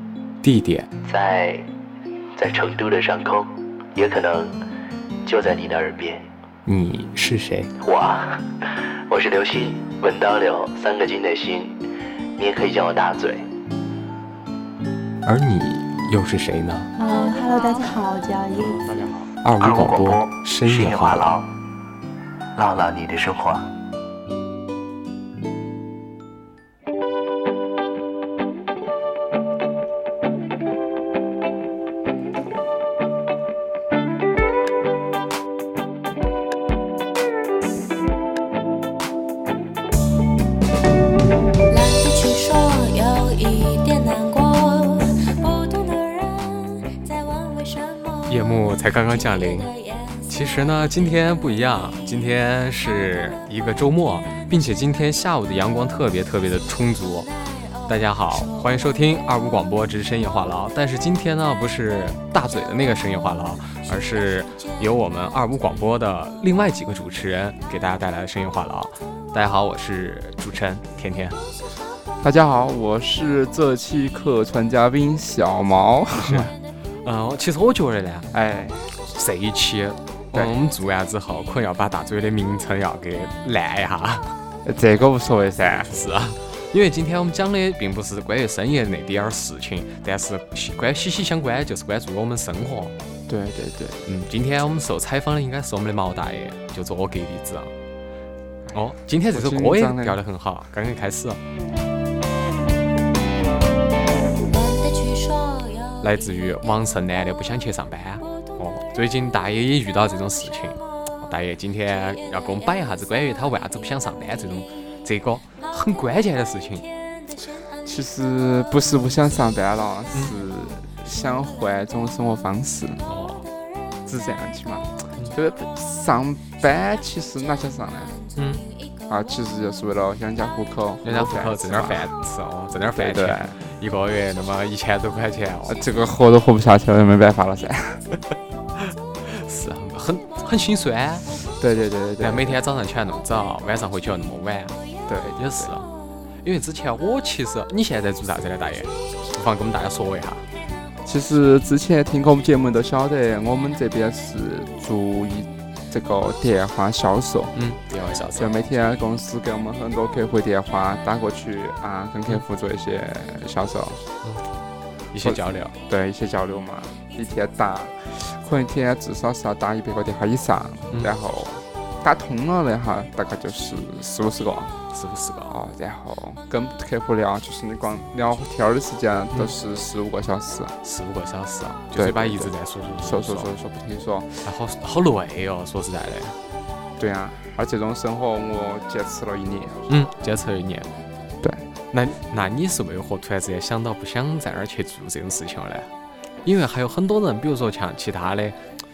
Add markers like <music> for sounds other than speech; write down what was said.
地点，在在成都的上空，也可能就在你的耳边。你是谁？我啊， <laughs> 我是刘鑫，文刀刘，三个金的心，你也可以叫我大嘴。而你又是谁呢？嗯哈喽，大家好，我叫叶子。二五二五广广播播深夜话话痨，痨，唠唠你的生活。懒得去说，有一点难过。不同的人在玩为什么？夜幕才刚刚降临。其实呢，今天不一样，啊今天是一个周末，并且今天下午的阳光特别特别的充足。大家好，欢迎收听二五广播之深夜话痨。但是今天呢，不是大嘴的那个深夜话痨，而是由我们二五广播的另外几个主持人给大家带来的深夜话痨。大家好，我是主持人甜甜。大家好，我是这期客串嘉宾小 <laughs> 毛。嗯、其实我觉得呢，哎，这一期。我对们做完之后，可能要把大嘴的名称要给烂一下。 <laughs> 这个无所谓噻。是啊，因为今天我们讲的并不是关于深夜那点儿事情，但是息关息息相关，就是关注我们生活。对对对，嗯，今天我们受采访的应该是我们的毛大爷，就坐我隔壁子啊。哦，今天这首歌也调得很好，刚刚开始，啊来自于王胜男的《不想去上班》。哦，最近大爷也遇到这种事情，大爷今天要给我们摆一下子关于他为啥子不想上班这种这个很关键的事情。其实不是不想上班了，是想换一种生活方式，哦，是这样起嘛。对，上班其实哪想上呢？嗯，啊，其实就是为了养家糊口，人家户口挣点儿饭饭吃哦，挣点儿吃嘛。饭对对，钱。啊一个月那么一千多块钱哦，这个活都活不下去了，没办法了噻。是很很很心酸。对对对对然后对，每天早上起来那么早，晚上回去又那么晚，对也是。因为之前我其实，你现在在做啥子呢，大爷？不妨跟我们大家说一下。其实之前听过我们节目都晓得，我们这边是做一这个电话销售，嗯，电话销售就。每天公司给我们很多客户电话打过去啊，跟客户做一些销售，一些交流。对一些交流嘛。一天打，可能一天至少是要打一百个电话以上，嗯然后打通了的哈，大概就是四五十个是不是个？哦，然后跟客户聊，就是你光聊天儿的时间都是十五个小时，四五个小时啊，就对嘴巴对一直对在说说说说说说，说不停说。哎，好好累哦，说实在的。对啊，而这种生活我坚持了一年。嗯，坚持了一年。对。那那你是为何突然之间想到不想在那儿去做这种事情了呢？因为还有很多人，比如说像其他的，